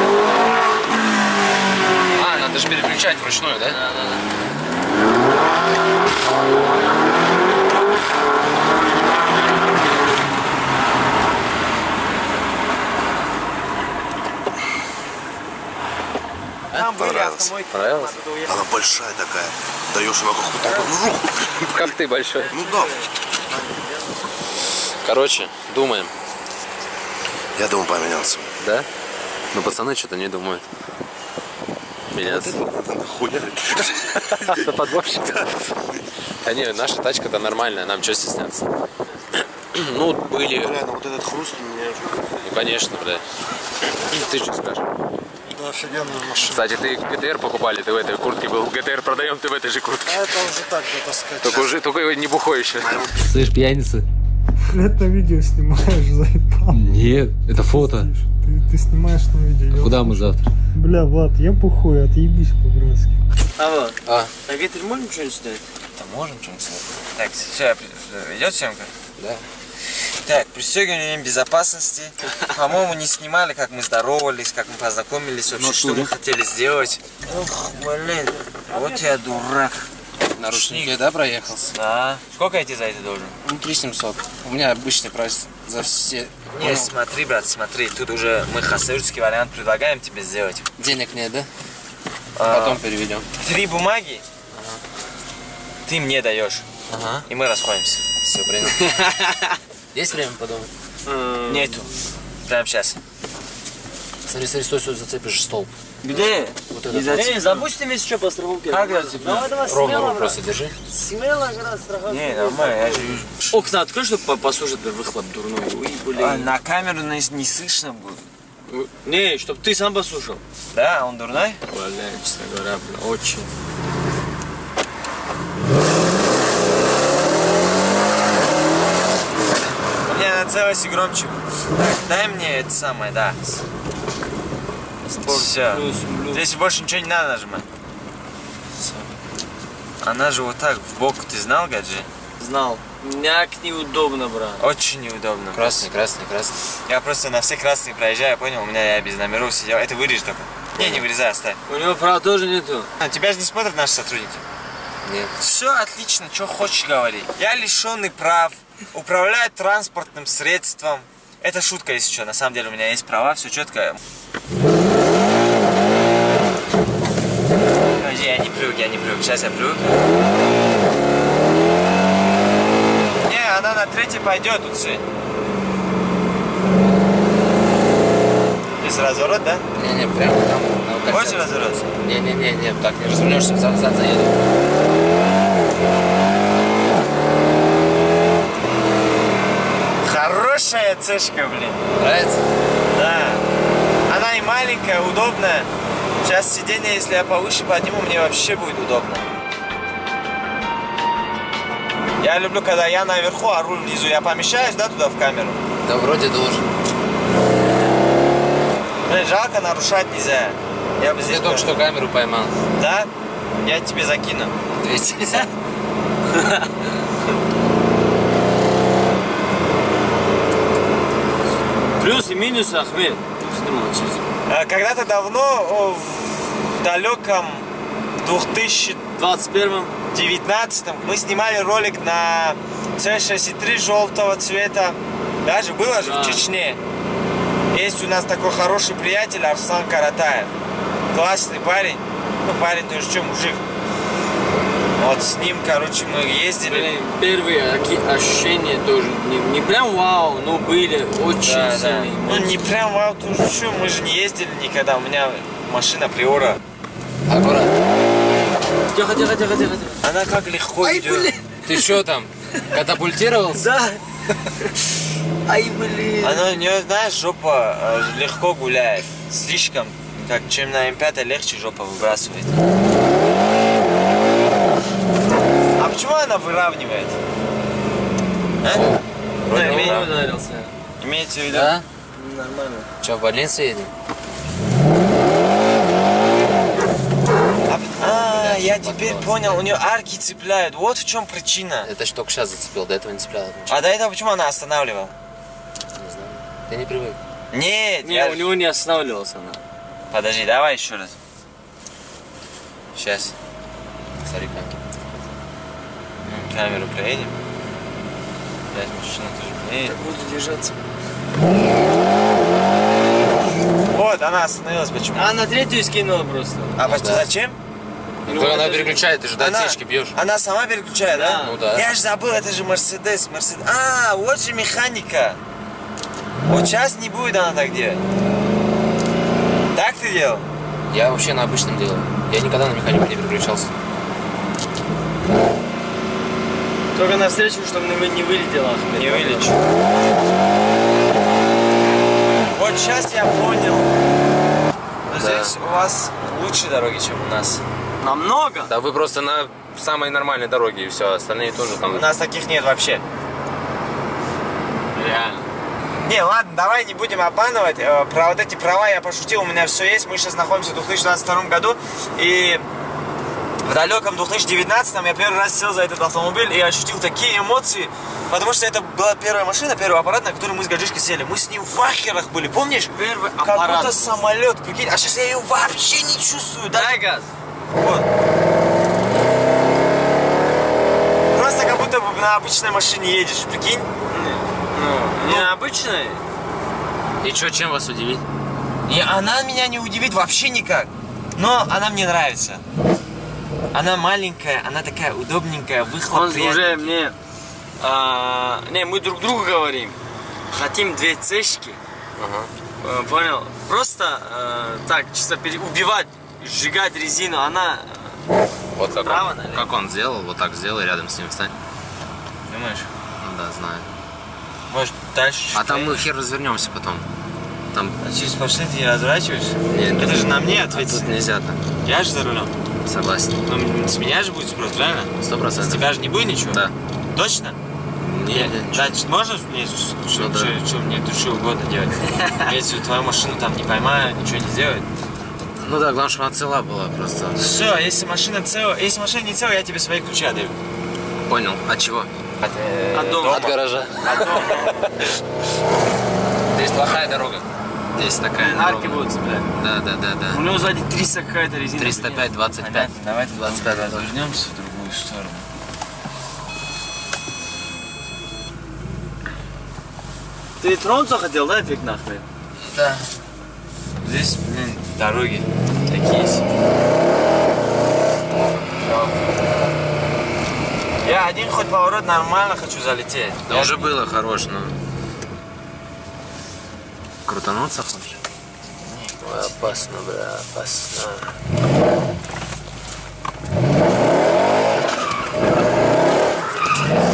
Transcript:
А, надо же переключать вручную, да? Там были Понравилось. Автомойки. Понравилось? Она большая такая. Даешь она как будто Как ты большой. Ну да. Короче, думаем. Я думаю поменялся. Да? Ну, пацаны что-то не думают. Меняться? Хуя. Подборщик? Да не, наша тачка-то нормальная, нам что стесняться? Ну, были, Бля, ну вот этот хруст меня... ну, конечно, бля. Ты что скажешь? Офигенная машина. Кстати, ты ГТР покупали, ты в этой куртке был. ГТР продаем, ты в этой же куртке. А это уже так, сказать. Только уже, только не бухой еще. Слышь, пьяница? Это видео снимаешь, заебал. Нет, это фото. Ты, ты снимаешь на видео. Куда мы завтра? Бля, Влад, я бухой, отъебись по-братски. Алло. А. А ветер можно что-нибудь снять? Да можем что-нибудь Так, все, идет съемка? Да. Так, пристегивание безопасности. По-моему, не снимали, как мы здоровались, как мы познакомились, вообще, что мы хотели сделать. Ох, блин, вот я дурак. Нарушники, да, проехался? Да. Сколько я тебе за это должен? Ну, 3700. У меня обычный прайс за все... Не, смотри, брат, смотри, тут уже мы хасырский вариант предлагаем тебе сделать. Денег нет, да? А, Потом переведем. Три бумаги ты мне даешь, Ага. и мы расходимся. Все, принял. Есть время подумать? Нету. Прямо сейчас. Смотри, смотри, стой, стой, зацепишь столб. Где? Вот это. Эй, запустим еще по страховке. Как тебе? Давай, давай, Ровно смело, просто держи. Смело, брат, страховка. Не, нормально, я же вижу. Окна открой, чтобы послушать выхлоп дурной. Ой, А, блин. на камеру не, не слышно будет. Не, чтобы ты сам послушал. Да, он дурной? Блин, честно говоря, блин, очень. Мне на целости громче. Так, дай мне это самое, да. Все. Здесь больше ничего не надо нажимать. Она же вот так в бок, ты знал, Гаджи? Знал. Мяк неудобно, брат. Очень неудобно. Красный, красный, красный. Я просто на все красные проезжаю, понял? У меня я без номеров сидел. Это вырежь только. Не, не вырезай, оставь. У него прав тоже нету. А, тебя же не смотрят наши сотрудники. Нет. Все отлично, что хочешь говори. Я лишенный прав, управляю транспортным средством. Это шутка, если что. На самом деле у меня есть права, все четко. Подожди, я не привык, я не привык. Сейчас я привык. Не, она на третий пойдет все. Здесь разворот, да? Не-не, прямо там. Хочешь разворот? Не-не-не, не, так не развернешься, зад, зад заеду. Хорошая цешка, блин. Нравится? Да. Она и маленькая, удобная. Сейчас сиденье, если я повыше подниму, мне вообще будет удобно. Я люблю, когда я наверху, а руль внизу. Я помещаюсь, да, туда в камеру? Да вроде должен. Блин, жалко, нарушать нельзя. Я бы здесь... Я только что камеру поймал. Да? Я тебе закину. 250. Плюс и минус, Ахмед. Э, Когда-то давно, в далеком 2000 В 21-м. 19 мы снимали ролик на C63 желтого цвета. Даже было же Да. в Чечне. Есть у нас такой хороший приятель Арслан Каратаев. Классный парень. Ну, парень тоже что, мужик. Вот с ним, короче, мы ездили. Блин, первые ощущения тоже не, не прям вау, но были очень Да, да. сильные. Ну, не прям вау, тоже что, мы же не ездили никогда. У меня машина Приора. Аккуратно. Тихо, тихо, тихо, тихо. Она как легко идет. Ты что там? Катапультировался? Да. Ай, блин. Она у нее, знаешь, жопа э, легко гуляет. Слишком, как чем на М5 легче жопа выбрасывает. А почему она выравнивает? А? Ну, Я име- ударился. имеется в виду. Да? Нормально. Что, в больницу едем? А, я теперь понял, у нее арки цепляют. Вот в чем причина. Это ж только сейчас зацепил, до этого не цеплял. Ничего, А до этого почему она останавливала? не знаю. Ты не привык. Нет, Не, я- у него не останавливалась она. Подожди, давай еще раз. Сейчас. Смотри как. Камеру проедем. Блять, машина тоже проедет. Буду держаться. Вот, она остановилась почему. А на третью скинула просто. А почему зачем? Ну, Как она это же- переключает, ты же до Она- отсечки бьешь. Она сама переключает, да? Ну да. Я же забыл, это же Мерседес, Мерседес. А, вот же механика. Вот сейчас не будет она так делать. Так ты делал? Я вообще на обычном делаю. Я никогда на механику не переключался. Только на встречу, чтобы не, вы- не вылетело. Не вылечу. Вот сейчас я понял. Но Да. Здесь у вас лучше дороги, чем у нас. Намного. Да вы просто на самой нормальной дороге и все, остальные тоже там. У нас таких нет вообще. Реально. Не, ладно, давай не будем обманывать. Э, Про вот эти права я пошутил, у меня все есть. Мы сейчас находимся в 2022 году. И в далеком 2019 я первый раз сел за этот автомобиль и ощутил такие эмоции. Потому что это была первая машина, первый аппарат, на который мы с гаджишкой сели. Мы с ним в ахерах были, помнишь? Первый Как аппарат. будто самолет, прикинь. А сейчас я ее вообще не чувствую. Да? Дай газ. Вот. Просто как будто на обычной машине едешь, прикинь. Ну, необычный. И что, чем вас удивить? И она меня не удивит вообще никак. Но она мне нравится. Она маленькая, она такая удобненькая, выхлоп Он приятный. уже мне... а, не, мы друг другу говорим. Хотим две цешки. Э, Понял? Просто э, так, чисто пере- убивать, сжигать резину. Она... Вот как Право, он, наверное. как он сделал, вот так сделай, рядом с ним встань. Думаешь? Ну да, знаю. Может, дальше А там мы хер развернемся потом. Там А через пошли ты не разворачиваешься? Нет, Это же на мне а тут ответить. нельзя так. Я же за рулем. Согласен. Ну, с меня же будет спрос, правильно? Сто С процентов. тебя же не будет ничего? Да. Точно? Не, Я- не, Значит, можно мне что, Ну да. что- что мне души угодно делать? Если твою машину там не поймаю, ничего не сделать. Ну да, главное, чтобы она цела была просто. Все, если машина целая, если машина не целая, я тебе свои ключи отдаю. Понял. От чего? От, э, От дома. От гаража. Здесь плохая дорога. Здесь такая Арки дорога. будут цеплять. Да, да, да, да. У него сзади 300 какая-то резина. 305, 25. Понятно, давайте 25, 25. развернемся в другую сторону. Ты тронуться хотел, да, фиг нахуй? Да. Здесь, блин, дороги такие себе. Я один хоть поворот нормально хочу залететь. Да Я- уже было хорош, но... Крутануться хочешь? Ой, опасно, бля, опасно.